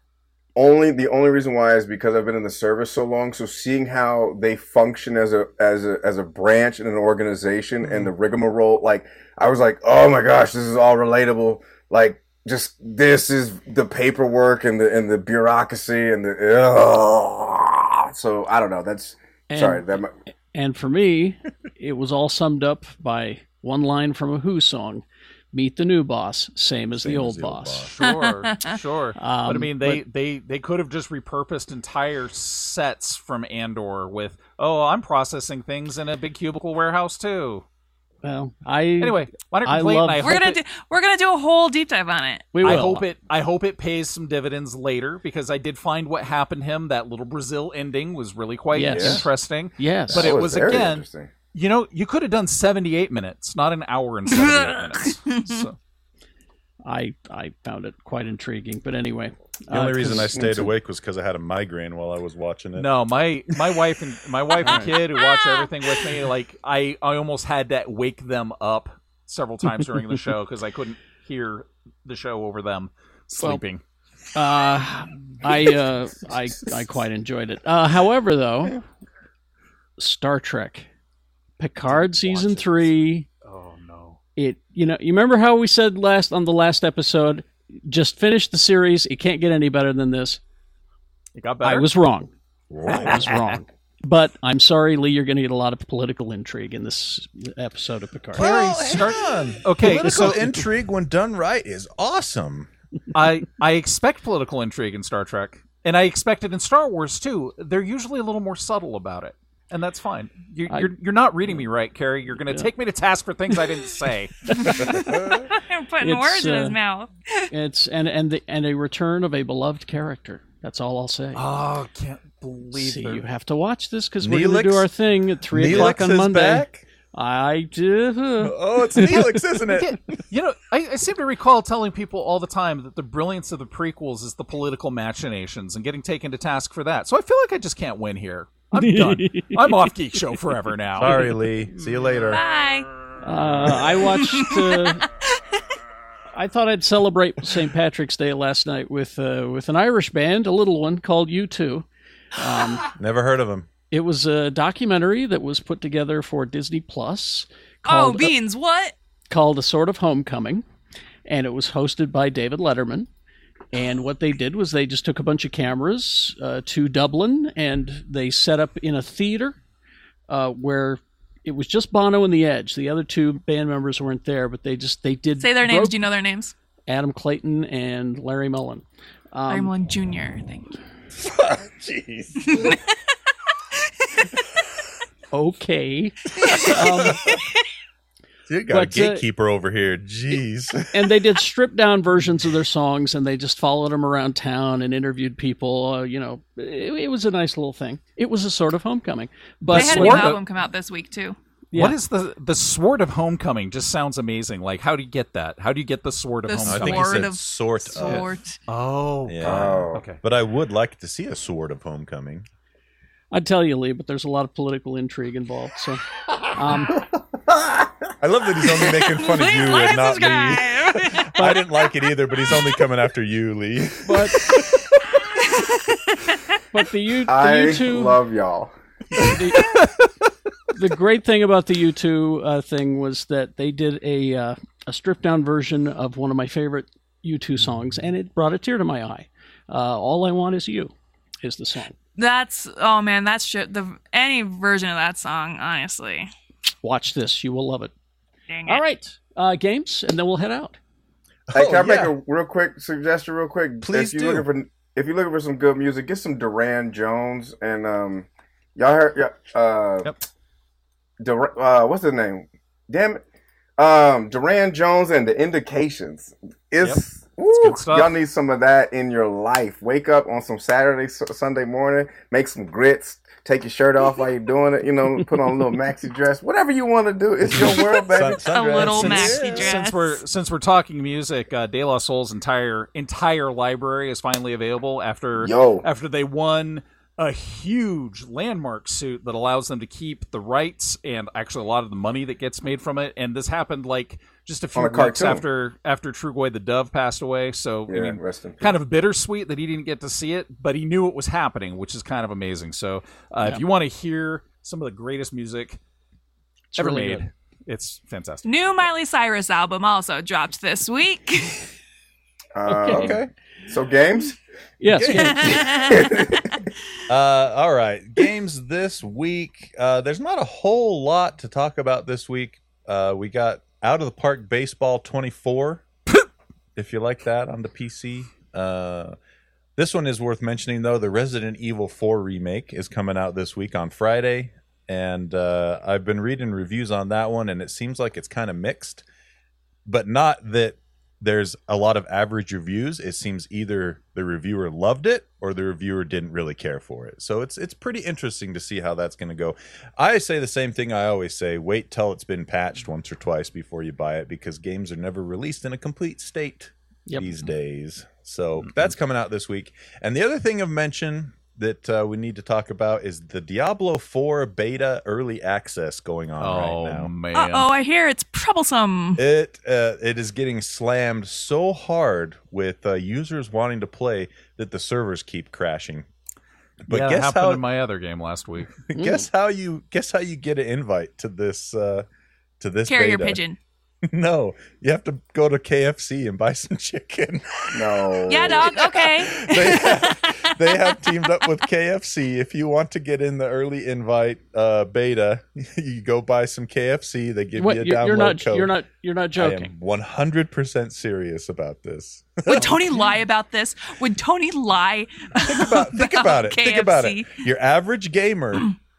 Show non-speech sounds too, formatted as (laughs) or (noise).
only the only reason why is because I've been in the service so long. So seeing how they function as a as a as a branch in an organization Mm-hmm. and the rigmarole, like I was like, oh my gosh, this is all relatable. Like just this is the paperwork and the and the bureaucracy and the ugh. so I don't know. That's And, sorry. That might, and for me, it was all summed up by one line from a Who song Meet the new boss, same as the Same as old the old boss. boss. Sure, (laughs) sure. but I Um, mean, they, they they could have just repurposed entire sets from Andor with, "Oh, I'm processing things in a big cubicle warehouse too." Well, I. Anyway, why don't you I play it? love- And I We're hope gonna it- do we're gonna do a whole deep dive on it. (laughs) we will. I hope it. I hope it pays some dividends later because I did find what happened to him. That little Brazil ending was really quite Yes. interesting. Yes. But That it was very again- interesting. You know, you could have done seventy-eight minutes, not an hour (laughs) and seventy-eight minutes. So, I, I found it quite intriguing. But anyway. uh, The only reason I stayed it's a- awake was because I had a migraine while I was watching it. no, my my wife and my wife and kid who watch everything with me, like I, I almost had to wake them up several times during the show because I couldn't hear the show over them sleeping. Uh, I, uh, I, I quite enjoyed it. Uh, however, though, Star Trek, Picard season three. Oh no! It you know you remember how we said last on the last episode, just finish the series. It can't get any better than this. it got better. I was wrong. I Whoa. was wrong. But I'm sorry, Lee. You're going to get a lot of political intrigue in this episode of Picard. Well, hang on. Okay, Political so- intrigue when done right is awesome. I I expect political intrigue in Star Trek, and I expect it in Star Wars too. They're usually a little more subtle about it, and that's fine. You, I- you're you're not reading me right, Carrie. You're going to take me to task for things I didn't say. I'm putting It's, words in uh, his mouth. It's and and the and a return of a beloved character. That's all I'll say. (laughs) oh, can't believe See, they're- you have to watch this because we're going Neelix- to do our thing at three Neelix o'clock on is Monday. back? I did. Oh, it's an helix, isn't it? You know, I, I seem to recall telling people all the time that the brilliance of the prequels is the political machinations and getting taken to task for that. So I feel like I just can't win here. I'm (laughs) done. I'm off Geek Show forever now. Sorry, Lee. See you later. (laughs) Bye. Uh, I watched. Uh, I thought I'd celebrate St. Patrick's Day last night with uh, with an Irish band, a little one called U2. Um, Never heard of him. it was a documentary that was put together for Disney Plus Oh, called beans. What? called A Sort of Homecoming, and it was hosted by David Letterman. And what they did was they just took a bunch of cameras uh, to Dublin and they set up in a theater uh, where it was just Bono and the Edge. The other two band members weren't there, but they just they did Say their names. broke- Do you know their names? Adam Clayton and Larry Mullen. I'm Um, one junior. Thank you. Jeez. okay. um, You got a But, uh, gatekeeper over here. Jeez. and they did stripped down versions of their songs and they just followed them around town and interviewed people uh, you know it, it was a nice little thing it was a sort of homecoming but They had a new Sort of. album come out this week too. yeah. What is the the sword of homecoming? Just sounds amazing. Like, how do you get that? How do you get the sword of The I homecoming? think he Sword said of- sort of. Sort. Oh, Yeah. God. Oh. okay. But I would like to see a sword of homecoming. i tell you lee but there's a lot of political intrigue involved so um, I love that he's only making fun of Please you like and and not me. subscribe. I didn't like it either, but he's only coming after you, Lee. (laughs) but but the you the I YouTube love y'all. the, the great thing about the U2 uh, thing was that they did a uh, a stripped down version of one of my favorite U2 songs, and it brought a tear to my eye. Uh, All I want is you is the song. (laughs) That's oh man, that's shit. The any version of that song, honestly. Watch this, you will love it. Dang it. All right, uh, games, and then we'll head out. Hey, can Oh, I make yeah. a real quick suggestion, real quick? Please if do. you're Looking for, if you're looking for some good music, get some Duran Jones and um, y'all heard, yeah, uh, Yep. Dur- uh, what's his name? Damn it, um, Duran Jones and the Indications. It's, woo, good stuff. y'all need some of that in your life. Wake up on some Saturday, S- Sunday morning, make some grits. Take your shirt off while you're doing it. You know, put on a little maxi dress. Whatever you want to do, it's your world, baby. (laughs) Sun- sundress. little Since- maxi dress. Since we're since we're talking music, uh, De La Soul's entire entire library is finally available after Yo. after they won a huge landmark suit that allows them to keep the rights and actually a lot of the money that gets made from it. And this happened like just a few On a weeks cartoon. after after Trugoy the Dove passed away. So I Yeah, mean, rest in peace. kind of bittersweet that he didn't get to see it, but he knew it was happening, which is kind of amazing. So uh, if you want to hear some of the greatest music It's ever really made, good. it's fantastic. New Miley Cyrus album also dropped this week. (laughs) Um, Okay. So games. Yes, (laughs) games. (laughs) Uh, all right, games this week. Uh, there's not a whole lot to talk about this week. Uh, we got out of the park baseball 24. if you like that on the PC, uh, this one is worth mentioning though. The Resident Evil 4 remake is coming out this week on Friday, and uh, I've been reading reviews on that one, and it seems like it's kind of mixed, but not that there's a lot of average reviews. It seems either the reviewer loved it or the reviewer didn't really care for it. So it's it's pretty interesting to see how that's going to go. I say the same thing I always say: wait till it's been patched once or twice before you buy it, because games are never released in a complete state Yep. these days. So that's coming out this week. And the other thing of mention that uh, we need to talk about is the Diablo 4 beta early access going on right now. man. uh oh, I hear it's troublesome. It uh, it is getting slammed so hard with uh, users wanting to play that the servers keep crashing. But yeah, it guess happened how in my other game last week. Hmm. Mm-hmm. guess how you guess how you get an invite to this uh, to this Carrier beta. pigeon. (laughs) No, you have to go to KFC and buy (laughs) some chicken. No. (laughs) Yeah, dog. Okay. they, have, they have teamed up with KFC. If you want to get in the early invite uh, beta, (laughs) you go buy some KFC. They give What, you a you're, download you're not. code. You're not. You're not I joking. am 100% serious about this. Would Tony lie about this? Would Tony lie? Think about, think about it. Think about it. Your average gamer,